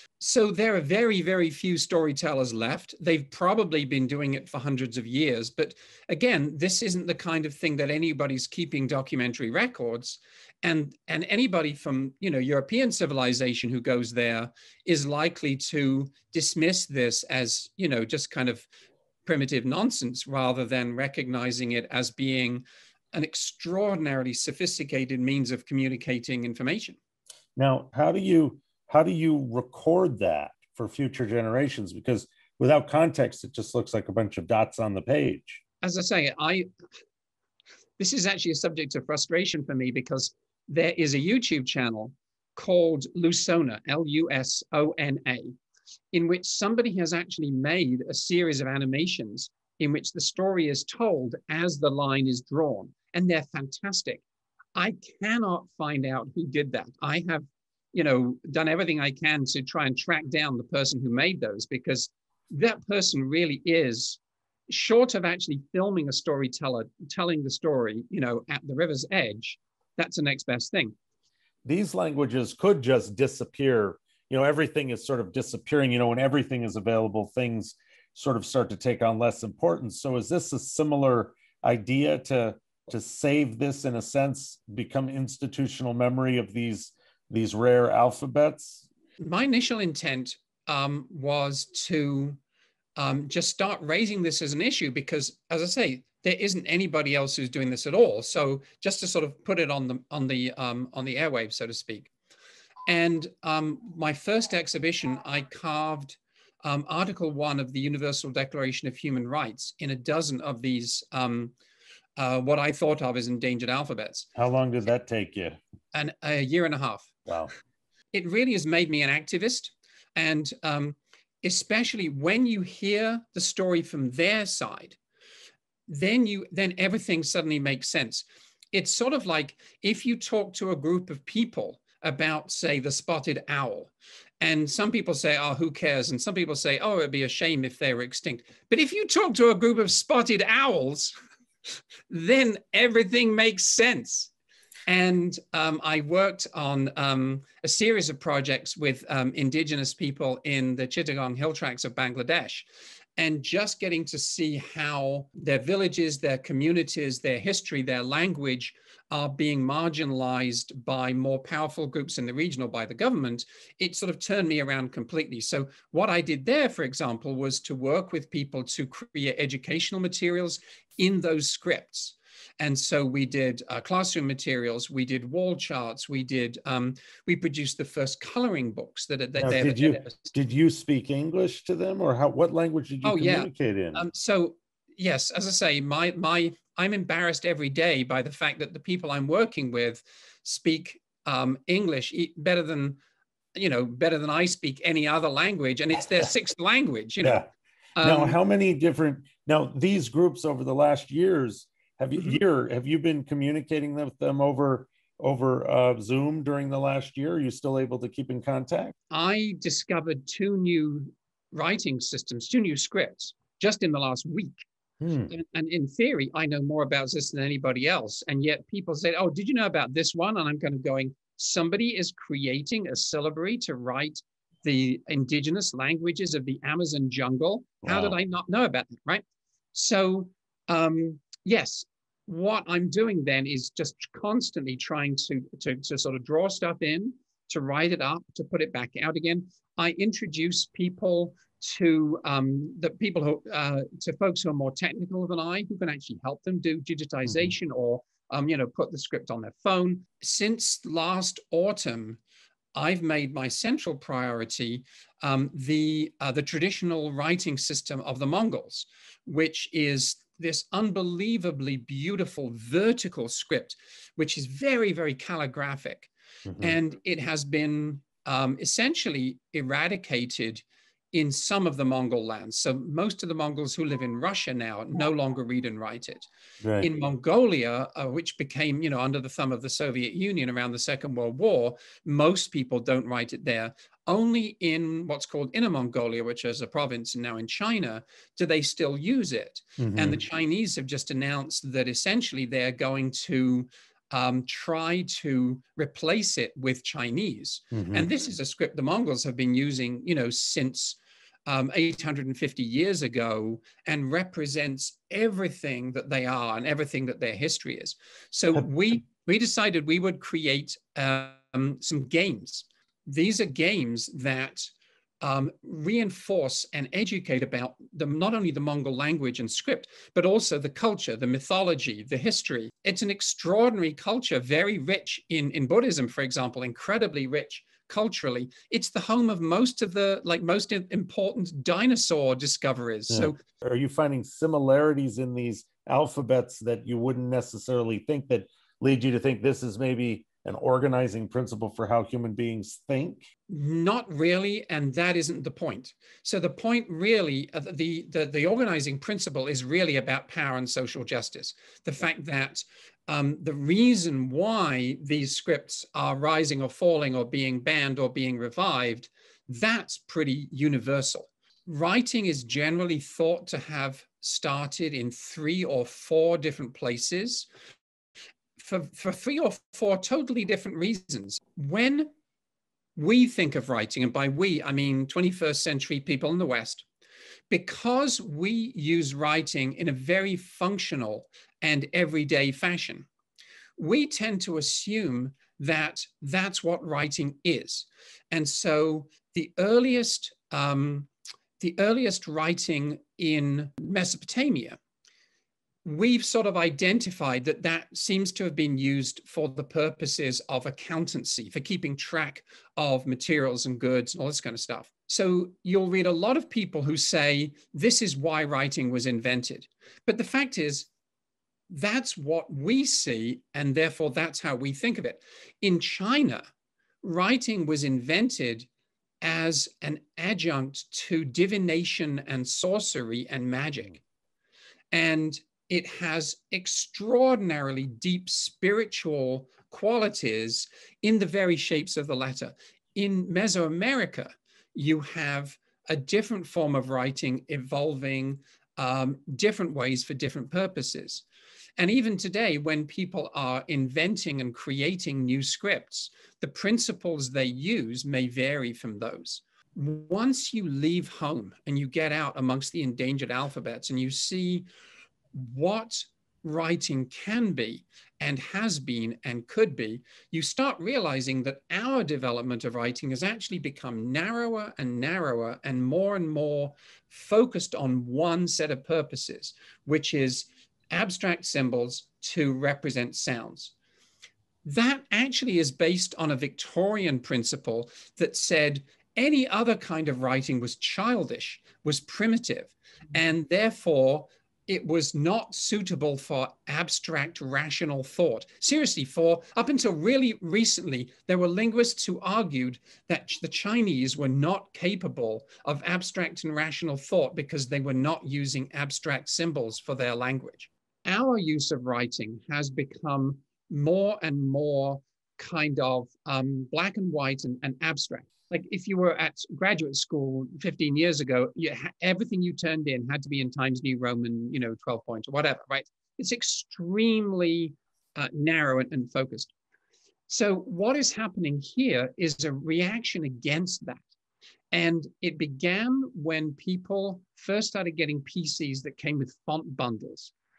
So there are very, very few storytellers left. They've probably been doing it for hundreds of years. But again, this isn't the kind of thing that anybody's keeping documentary records. And, and anybody from you know European civilization who goes there is likely to dismiss this as you know just kind of primitive nonsense rather than recognizing it as being an extraordinarily sophisticated means of communicating information. Now, how do you how do you record that for future generations? Because without context, it just looks like a bunch of dots on the page. As I say, I this is actually a subject of frustration for me because there is a YouTube channel called Lusona, L-U-S-O-N-A, in which somebody has actually made a series of animations in which the story is told as the line is drawn, and they're fantastic. I cannot find out who did that. I have, you know, done everything I can to try and track down the person who made those because that person really is short of actually filming a storyteller telling the story, you know, at the river's edge. That's the next best thing. These languages could just disappear you know everything is sort of disappearing you know when everything is available things sort of start to take on less importance. So is this a similar idea to to save this in a sense become institutional memory of these these rare alphabets? My initial intent um, was to um, just start raising this as an issue because as i say there isn't anybody else who's doing this at all. So just to sort of put it on the on the um, on the airwaves so to speak and um, my first exhibition, I carved um, Article 1 of the Universal Declaration of Human Rights in a dozen of these um, uh, what I thought of as endangered alphabets. How long did that take you? And a year and a half. Wow. It really has made me an activist. And um, especially when you hear the story from their side, then you then everything suddenly makes sense. It's sort of like if you talk to a group of people about, say, the spotted owl, and some people say, oh, who cares? And some people say, oh, it'd be a shame if they were extinct. But if you talk to a group of spotted owls, then everything makes sense. And um, I worked on um, a series of projects with um, indigenous people in the Chittagong hill tracts of Bangladesh. And just getting to see how their villages, their communities, their history, their language are being marginalized by more powerful groups in the region or by the government, it sort of turned me around completely. So, what I did there, for example, was to work with people to create educational materials in those scripts. And so we did uh, classroom materials, we did wall charts, we did um, we produced the first coloring books that, that now, they did you did you speak English to them, or how what language did you oh, communicate yeah. in? Um, so yes, as I say, my my I'm embarrassed every day by the fact that the people I'm working with speak um, English better than you know better than I speak any other language, and it's their sixth language. You know. Yeah. Um, now, how many different now these groups over the last years have you mm-hmm. year have you been communicating with them over over uh, Zoom during the last year? Are you still able to keep in contact? I discovered two new writing systems, two new scripts just in the last week. Hmm. And, and, in theory, I know more about this than anybody else. And yet people say, Oh, did you know about this one? And I'm kind of going, somebody is creating a syllabary to write the indigenous languages of the Amazon jungle. Wow. How did I not know about that? Right. So, um, yes, what I'm doing then is just constantly trying to, to, to sort of draw stuff in, to write it up, to put it back out again. I introduce people to um, the people who, uh, to folks who are more technical than I, who can actually help them do digitization mm-hmm. or, um, you know, put the script on their phone. Since last autumn, I've made my central priority um, the uh, the traditional writing system of the Mongols, which is this unbelievably beautiful vertical script, which is very, very calligraphic. Mm-hmm. And it has been um, essentially eradicated in some of the Mongol lands. So most of the Mongols who live in Russia now no longer read and write it. Right. In Mongolia, uh, which became, you know, under the thumb of the Soviet Union around the Second World War, most people don't write it there. Only in what's called Inner Mongolia, which is a province now in China, do they still use it. Mm-hmm. And the Chinese have just announced that essentially they're going to um, try to replace it with Chinese. Mm-hmm. And this is a script the Mongols have been using, you know, since um, 850 years ago and represents everything that they are and everything that their history is. So we we decided we would create um, some games. These are games that um, reinforce and educate about the, not only the Mongol language and script, but also the culture, the mythology, the history. It's an extraordinary culture, very rich in, in Buddhism, for example, incredibly rich culturally it's the home of most of the like most important dinosaur discoveries yeah. so are you finding similarities in these alphabets that you wouldn't necessarily think that lead you to think this is maybe an organizing principle for how human beings think? Not really, and that isn't the point. So the point really, uh, the, the, the organizing principle is really about power and social justice. The fact that um, the reason why these scripts are rising or falling or being banned or being revived, that's pretty universal. Writing is generally thought to have started in three or four different places for, for three or four totally different reasons. When we think of writing, and by we, I mean 21st century people in the West, because we use writing in a very functional and everyday fashion, we tend to assume that that's what writing is. And so the earliest, um, the earliest writing in Mesopotamia we've sort of identified that that seems to have been used for the purposes of accountancy, for keeping track of materials and goods and all this kind of stuff. So you'll read a lot of people who say this is why writing was invented. But the fact is, that's what we see, and therefore that's how we think of it. In China, writing was invented as an adjunct to divination and sorcery and magic. And it has extraordinarily deep spiritual qualities in the very shapes of the letter. In Mesoamerica, you have a different form of writing evolving um, different ways for different purposes. And even today, when people are inventing and creating new scripts, the principles they use may vary from those. Once you leave home and you get out amongst the endangered alphabets and you see what writing can be and has been and could be, you start realizing that our development of writing has actually become narrower and narrower and more and more focused on one set of purposes, which is abstract symbols to represent sounds. That actually is based on a Victorian principle that said any other kind of writing was childish, was primitive, and therefore it was not suitable for abstract rational thought. Seriously, for up until really recently, there were linguists who argued that the Chinese were not capable of abstract and rational thought because they were not using abstract symbols for their language our use of writing has become more and more kind of um, black and white and, and, abstract. Like if you were at graduate school 15 years ago, you everything you turned in had to be in Times New Roman, you know, 12 point or whatever, right? It's extremely uh, narrow and, and focused. So what is happening here is a reaction against that. And it began when people first started getting PCs that came with font bundles.